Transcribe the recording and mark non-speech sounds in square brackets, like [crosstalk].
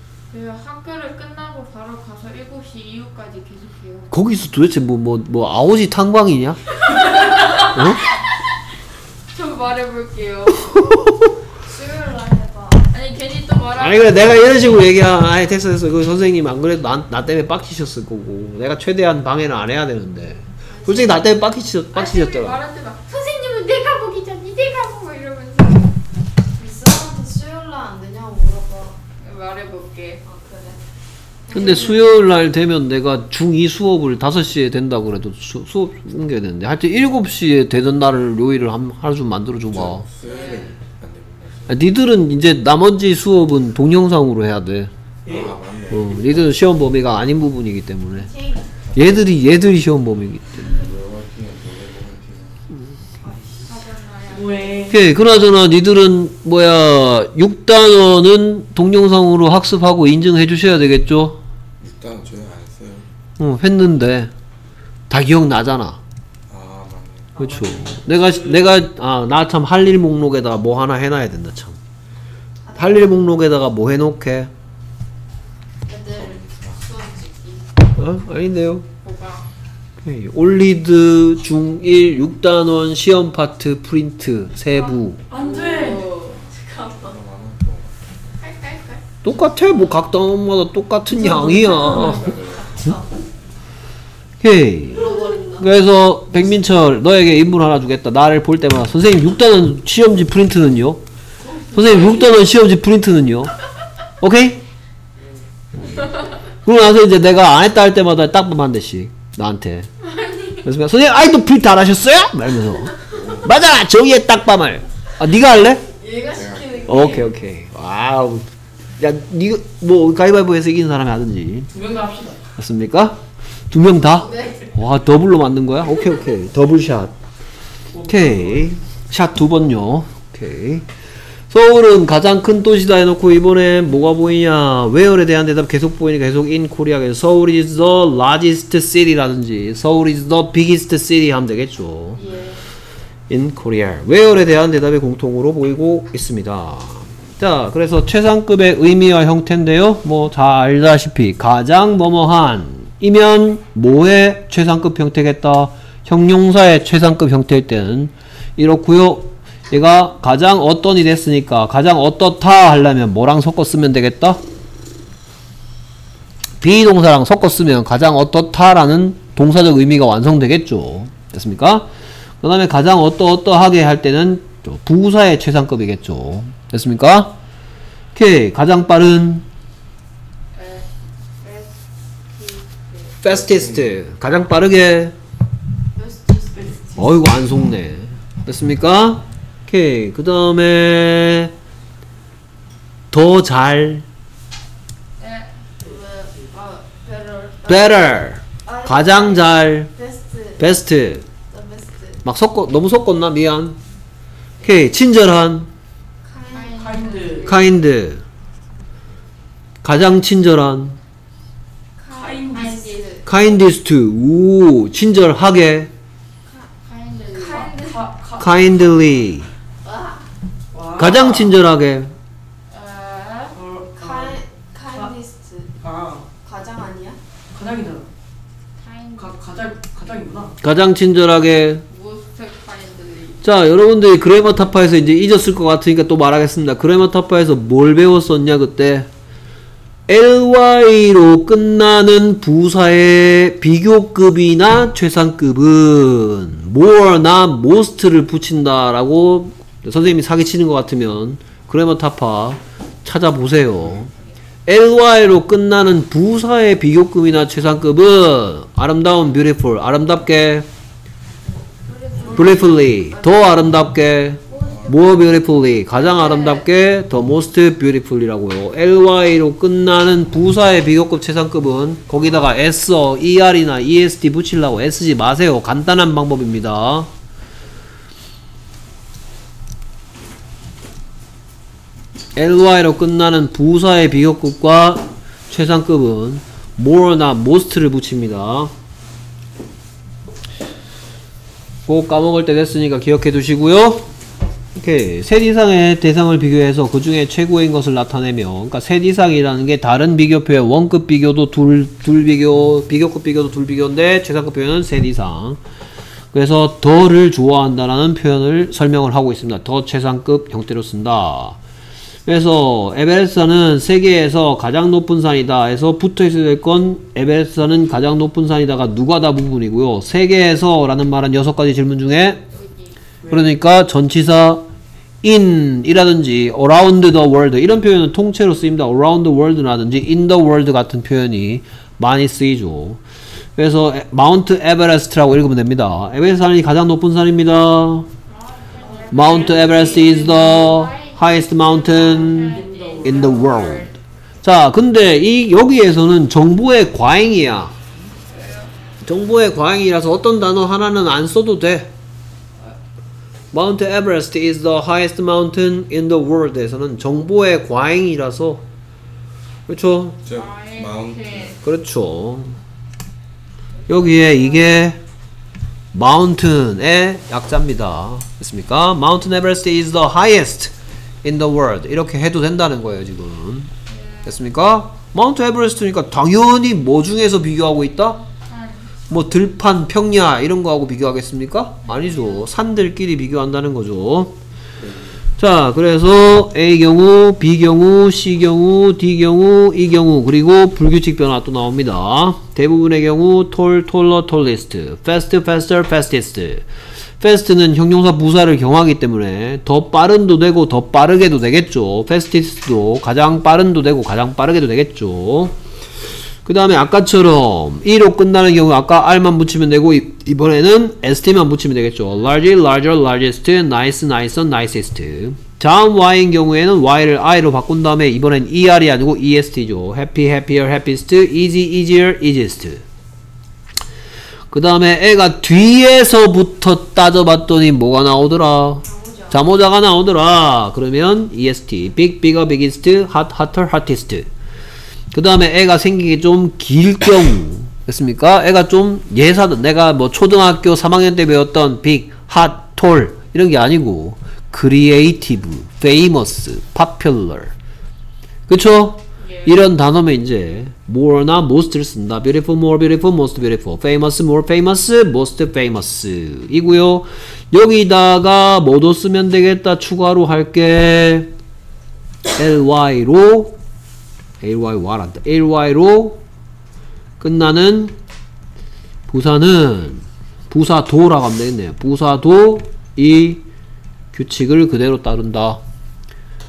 그 학교를 끝나고 바로 가서 7시 이후까지 계속해요 거기서 도대체 뭐, 뭐, 뭐, 아오지 탕방이냐? [laughs] 어? 저 말해볼게요 [laughs] 수요일날 해봐. 아니 괜히 또 말하 아니, 그래, 내가 이런 식으로 얘기하, 아이, 됐어, 됐어. 그 선생님 안 그래도 나, 나 때문에 빡치셨을 거고. 내가 최대한 방해는 안 해야 되는데. 솔직히 나 때문에 빡치셨, 빡치셨잖아. 말할 때막 선생님은 내가 보기 전이 내가 보고 이러면서 미쌤한테 수요일 날 안 되냐고 물어봐. 말해볼게 아 그래? 근데 수요일 날 되면 내가 중2 수업을 5시에 된다고 그래도 수, 수업 옮겨야 되는데 하여튼 7시에 되는 날을 요일을 한, 하루 좀 만들어 줘봐 수요일은 안 됩니다. 아, 니들은 이제 나머지 수업은 동영상으로 해야 돼아 맞네. 어, 니들은 시험 범위가 아닌 부분이기 때문에 얘들이 얘들이 시험 범위이기 때문에 오케이 그나저나 니들은 뭐야 6단원은 동영상으로 학습하고 인증해 주셔야 되겠죠 일단 저희 안 했어요. 어, 했는데 다 기억나잖아. 그렇죠. 내가 내가 아 나 참 할 일 목록에다가 뭐 하나 해놔야 된다 참. 할 일 목록에다가 뭐 해놓게? 어 아닌데요. 오케이. 올리드 중1 6단원 시험 파트 프린트 세부 안돼 똑같아 뭐 각 단원마다 똑같은 양이야. 네. 오케이. 그래서 백민철 너에게 인물 하나 주겠다. 나를 볼 때마다 선생님 6단원 시험지 프린트는요? 선생님 6단원 시험지 프린트는요? 오케이? 그러고 나서 이제 내가 안 했다 할 때마다 딱밤 한 대씩 나한테. 그래서 내가, 선생님 아직도 프린트 안 하셨어요? 말면서 맞아 저기에 딱밤을. 아 네가 할래? 얘가 시키는 게. 오케이 오케이. 와우. 야 니가 뭐 가위바위보해서 이기는 사람이 하든지. 두 명 다 합시다 맞습니까? 두 명 다? 네. 와 더블로 맞는 거야? 오케이 [laughs] 오케이. 더블샷. 오케이. 샷 두 번요. 오케이. 서울은 가장 큰 도시다 해놓고 이번에 뭐가 보이냐. where에 대한 대답 계속 보이니까 계속 in Korea 서울 is the largest city라든지 서울 is the biggest city 하면 되겠죠. 예. in Korea. where에 대한 대답이 공통으로 보이고 있습니다. 자 그래서 최상급의 의미와 형태인데요. 뭐잘 알다시피 가장 뭐뭐한 이면 뭐의 최상급 형태겠다? 형용사의 최상급 형태일 때는 이렇고요. 얘가 가장 어떤이 됐으니까 가장 어떻다 하려면 뭐랑 섞어 쓰면 되겠다? 비동사랑 섞어 쓰면 가장 어떻다라는 동사적 의미가 완성되겠죠. 됐습니까? 그 다음에 가장 어떠어떠하게 할 때는 저 부사의 최상급이겠죠. 됐습니까? 오케이. 가장 빠른 fastest. 가장 빠르게. 어이구 안 속네. 됐습니까? 오케이. 그 다음에 더잘. Better. 가장 잘. Best. 막 섞어 너무 섞었나? 미안. 오케이. 친절한. Kind. 가장 친절한 kindest 오 친절하게. Kindly. 와. 가장 친절하게. 가장 아니야? 가장이잖아 카인드 가, 가장 가장이구나. 가장 친절하게. 자 여러분들이 그래머 타파에서 이제 잊었을 것 같으니까 또 말하겠습니다. 그래머 타파에서 뭘 배웠었냐 그때 ly로 끝나는 부사의 비교급이나 최상급은 more나 most를 붙인다라고 선생님이 사기치는 것 같으면 그래머 타파 찾아보세요. Ly로 끝나는 부사의 비교급이나 최상급은 아름다운 beautiful 아름답게 beautifully 더 아름답게 more beautifully 가장 아름답게 the most beautifully라고요. ly로 끝나는 부사의 비교급 최상급은 거기다가 s, er이나 est 붙이려고 애쓰지 마세요. 간단한 방법입니다. ly로 끝나는 부사의 비교급과 최상급은 more나 most를 붙입니다. 꼭 까먹을 때 됐으니까 기억해 두시고요. 이렇게 셋 이상의 대상을 비교해서 그 중에 최고인 것을 나타내며, 그러니까 셋 이상이라는 게 다른 비교표의 원급 비교도 둘, 둘 비교, 비교급 비교도 둘 비교인데 최상급 표현은 셋 이상. 그래서 더를 좋아한다라는 표현을 설명을 하고 있습니다. 더 최상급 형태로 쓴다. 그래서 에베레스트는 세계에서 가장 높은 산이다 해서 붙어 있어야 될 건 에베레스트는 가장 높은 산이다가 누가 다 부분이고요. 세계에서 라는 말은 여섯 가지 질문 중에 그러니까 전치사 in 이라든지 around the world 이런 표현은 통째로 쓰입니다. around the world라든지 in the world 같은 표현이 많이 쓰이죠. 그래서 마운트 에베레스트라고 읽으면 됩니다. 에베레스트 산이 가장 높은 산입니다. Mount Everest is the highest mountain in the world. 자, 근데 이 여기에서는 정보의 과잉이야. 정보의 과잉이라서 어떤 단어 하나는 안 써도 돼. Mount Everest is the highest mountain in the world에서는 정보의 과잉이라서 그렇죠? 그렇죠. 여기에 이게 mountain의 약자입니다. 됐습니까? Mount Everest is the highest in the world. 이렇게 해도 된다는 거예요, 지금. 됐습니까? Mount Everest니까 당연히 뭐 중에서 비교하고 있다? 뭐 들판, 평야 이런 거하고 비교하겠습니까? 아니죠. 산들끼리 비교한다는 거죠. 자, 그래서 A 경우, B 경우, C 경우, D 경우, E 경우, 그리고 불규칙 변화 또 나옵니다. 대부분의 경우 tall, taller, tallest, fast, faster, fastest. fast는 형용사 부사를 경하기 때문에 더 빠른도 되고 더 빠르게도 되겠죠. fastest도 가장 빠른도 되고 가장 빠르게도 되겠죠. 그 다음에 아까처럼 E로 끝나는 경우 아까 R만 붙이면 되고 이- 이번에는 ST만 붙이면 되겠죠. large, larger, largest, nice, nicer, nicest. 다음 Y인 경우에는 Y를 I로 바꾼 다음에 이번엔 ER이 아니고 EST죠. happy, happier, happiest, easy, easier, easiest. 그 다음에 애가 뒤에서부터 따져봤더니 뭐가 나오더라? 자모자가 나오더라. 그러면 EST, big, bigger, biggest, hot, hotter, hottest. 그 다음에 애가 생기기 좀 길 경우 됐습니까? 애가 좀 예사 내가 뭐 초등학교 3학년 때 배웠던 big, hot, tall 이런 게 아니고 creative, famous, popular 그쵸? 이런 단어면 이제 more나 most를 쓴다. beautiful, more beautiful, most beautiful, famous, more famous, most famous 이고요. 여기다가 뭐도 쓰면 되겠다. 추가로 할게 ly로 ly 와란다. ly로 끝나는 부사는 부사도라고 하면 되겠네요. 부사도 이 규칙을 그대로 따른다.